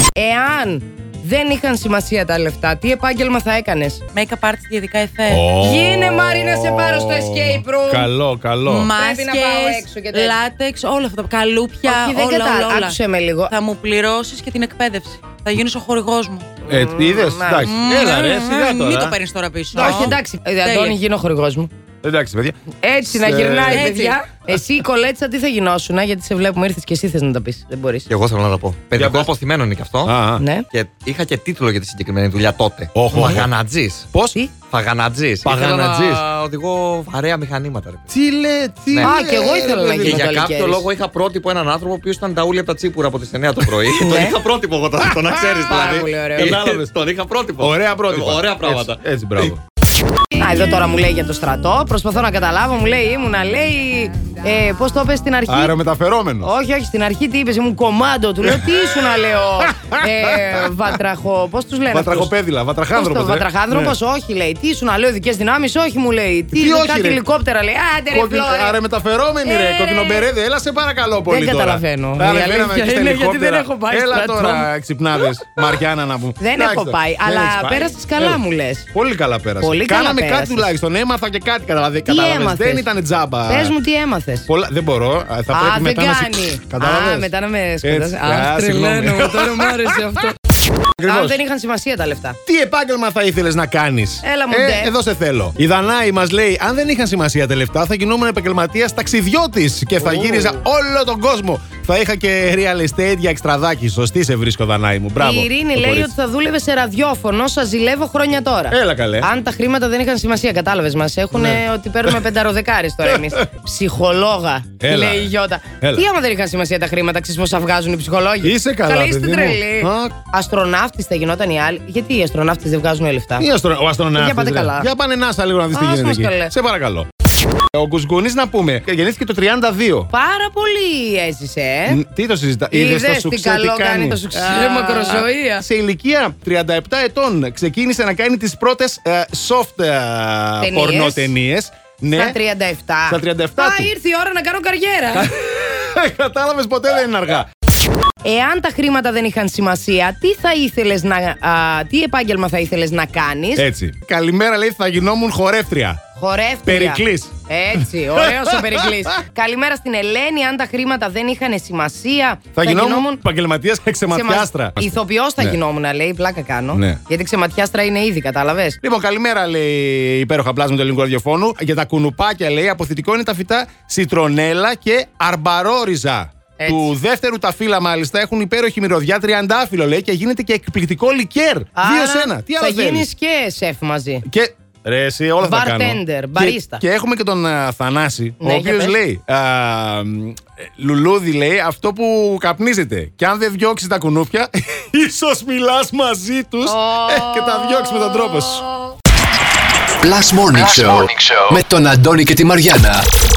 Εάν δεν είχαν σημασία τα λεφτά, τι επάγγελμα θα έκανε. Make-up artist ειδικά εφέ. Ω. Γίνε, Μάρι, να σε πάρω στο escape room. Καλό, καλό. Πρέπει να πάω έξω και Μάσκες, τέτοια. λάτεξ, όλα αυτά. Καλούπια, Όχι, δεν όλα, κατάλαβα. όλα, όλα. Άκουσε με λίγο. Θα μου πληρώσεις και την εκπαίδευση. Θα γίνεις ο χορηγός μου. Ε, είδε, εντάξει. Έλα, ρε, Μμμ, σιγά Μην τώρα. το παίρνεις τώρα πίσω. Όχι, εντάξει. Ε, Τέλεια. Αντώνη, γίνω χορηγό μου. Εντάξει, παιδιά. Έτσι να Σε- γυρνάει, Έτσι. παιδιά. Εσύ, η κολέτσα, τι θα γινόσουν, α, γιατί σε βλέπουμε, ήρθε και εσύ θε να τα πει. Δεν μπορεί. Και εγώ θέλω να τα πω. Παιδικό πες. αποθυμένο είναι και αυτό. Α, α. Ναι. Και είχα και τίτλο για τη συγκεκριμένη δουλειά τότε. Όχο, όχο. Φαγανατζή. Πώ. Τι? Φαγανατζή. Παγανατζής. Οδηγώ βαρέα μηχανήματα. Ρε. παιδί. Τι λέ, τι Ναι. λέ, Α, κι εγώ ήθελα ρε, να παιδί. Και γίνω. για κάποιο καλοκαίρις. λόγο είχα πρότυπο έναν άνθρωπο που ήταν ταούλι από τα τσίπουρα από τι 9 το πρωί. τον Ναι. είχα πρότυπο εγώ τότε, το να ξέρει Πάρα πολύ ωραίο. δηλαδή. Κατάλαβες, τον είχα πρότυπο. Ωραία πρότυπα. Ωραία πράγματα. Έτσι, έτσι μπράβο. Α, εδώ τώρα μου λέει για το στρατό. Προσπαθώ να καταλάβω, μου λέει, ήμουνα, λέει. Ε, Πώ το είπε στην αρχή. Αερομεταφερόμενο. Όχι, όχι, στην αρχή τι είπε, ήμουν κομμάντο. Του λέω τι ήσουν, να λέω. Ε, βατραχό. Πώ του λένε. Βατραχοπέδιλα, ε. βατραχάνδροπο. Βατραχάνδροπο, όχι, λέει. Τι ήσουν, να λέω, ειδικέ δυνάμει, όχι, μου λέει. Τι, Ναι. Τι είναι όχι, κάτι ρε. ελικόπτερα, λέει. Άντε, ρε, Φλόρη. Άρα μεταφερόμενη Ε, ρε, ρε. κοκκινομπερέδε, έλα σε παρακαλώ πολύ τώρα. καταλαβαίνω. Άρα, Η φέραμε αλήθεια και στα είναι, γιατί ελικόπτερα. δεν έχω πάει Έλα στρατό. τώρα, ξυπνάδες, Μαριάννα να μου. Δεν Εντάξει, έχω τώρα. πάει, Δεν αλλά έχεις πάει. πέρασες καλά, Έλα. μου λες. Πολύ καλά πέρασα. Πολύ καλά Κάναμε κάτι πέρασες. τουλάχιστον, έμαθα και κάτι καταλαβα- Τι καταλαβες. έμαθες? Δεν ήταν τζάμπα. Πε μου τι έμαθε. Πολλά, δεν μπορώ. Α, Θα Α, πρέπει δεν μετά να σε- κάνει. Καταλαβες. Α, μετά να με Έτσι. σκοτάζει. Α, Α, συγγνώμη. τρελαίνω. Τώρα μου άρεσε αυτό. Αν Ακριβώς. δεν είχαν σημασία τα λεφτά. Τι επάγγελμα θα ήθελε να κάνει. Έλα μου, ντε. ε, Εδώ σε θέλω. Η Δανάη μα λέει: Αν δεν είχαν σημασία τα λεφτά, θα γινόμουν επαγγελματία ταξιδιώτη και θα γύριζα όλο τον κόσμο. Θα είχα και real estate για εξτραδάκι. Σωστή σε βρίσκω, Δανάη μου. Μπράβο. Η Ειρήνη Το λέει κορίτσι. ότι θα δούλευε σε ραδιόφωνο. Σα ζηλεύω χρόνια τώρα. Έλα καλέ. Ναι. Αν τα χρήματα δεν είχαν σημασία, κατάλαβε μα. Έχουν ότι παίρνουμε πενταροδεκάρε τώρα εμεί. Ψυχολόγα, Έλα, λέει ρε. η Γιώτα. Έλα. Τι άμα δεν είχαν σημασία τα χρήματα, ξέρει πώ θα βγάζουν οι ψυχολόγοι. Είσαι καλά, Καλά, παιδί είστε μου. τρελοί. Α. Αστροναύτη θα γινόταν οι άλλοι. Γιατί οι αστροναύτε δεν βγάζουν λεφτά. Ή αστρο- ο αστροναύτης, Για πάτε ρε. καλά. Για πάνε να λίγο να δει Α, τι γίνεται σας εκεί. καλέ. Σε παρακαλώ. Ο Κουσκουνή να πούμε, γεννήθηκε το 32. Πάρα πολύ έζησε. ε. Ν- Τι το συζητά, Είδες είδες το τι σουξέ καλό κάνει το σουξέ, Α, μακροζωία. Σε ηλικία 37 ετών ξεκίνησε να κάνει τις πρώτες ε, soft ε, Ταινίες. πορνό ταινίες. Ναι, Στα 37. Στα 37 Α, του. ήρθε η ώρα να κάνω καριέρα. κατάλαβες ποτέ δεν είναι αργά. Εάν τα χρήματα δεν είχαν σημασία, τι θα ήθελες να. α, τι επάγγελμα θα ήθελε να κάνει. Έτσι. Καλημέρα λέει θα γινόμουν χορεύτρια. Χορεύτρια. Περικλής. Έτσι, ωραίο ο Περικλή. Καλημέρα στην Ελένη. Αν τα χρήματα δεν είχαν σημασία, Θα, γινόμουν επαγγελματία και ξεματιάστρα. Ηθοποιό θα Ναι. γινόμουν, λέει. Πλάκα κάνω. Ναι. Γιατί ξεματιάστρα είναι ήδη, κατάλαβε. Λοιπόν, καλημέρα, λέει η υπέροχα πλάσμα του ελληνικού ραδιοφώνου. Για τα κουνουπάκια, λέει, αποθητικό είναι τα φυτά σιτρονέλα και αρμπαρόριζα. Έτσι. Του δεύτερου τα φύλλα, μάλιστα, έχουν υπέροχη μυρωδιά τριαντάφυλλο, λέει, και γίνεται και εκπληκτικό λικέρ. Δύο σε ένα. Τι θα άλλο γίνει θέλει. και σεφ μαζί. Και. Ρε, εσύ, όλα θα κάνω. Bartender, Και- barista. Και, έχουμε και τον α, Θανάση, Ναι, ο για οποίο πες. λέει. α, μ, ε, λουλούδι λέει αυτό που καπνίζεται. Και αν δεν διώξει τα κουνούπια, ίσω μιλά μαζί του και τα διώξει με τον τρόπο σου. Plus Morning, Show, με τον Αντώνη και τη Μαριάνα.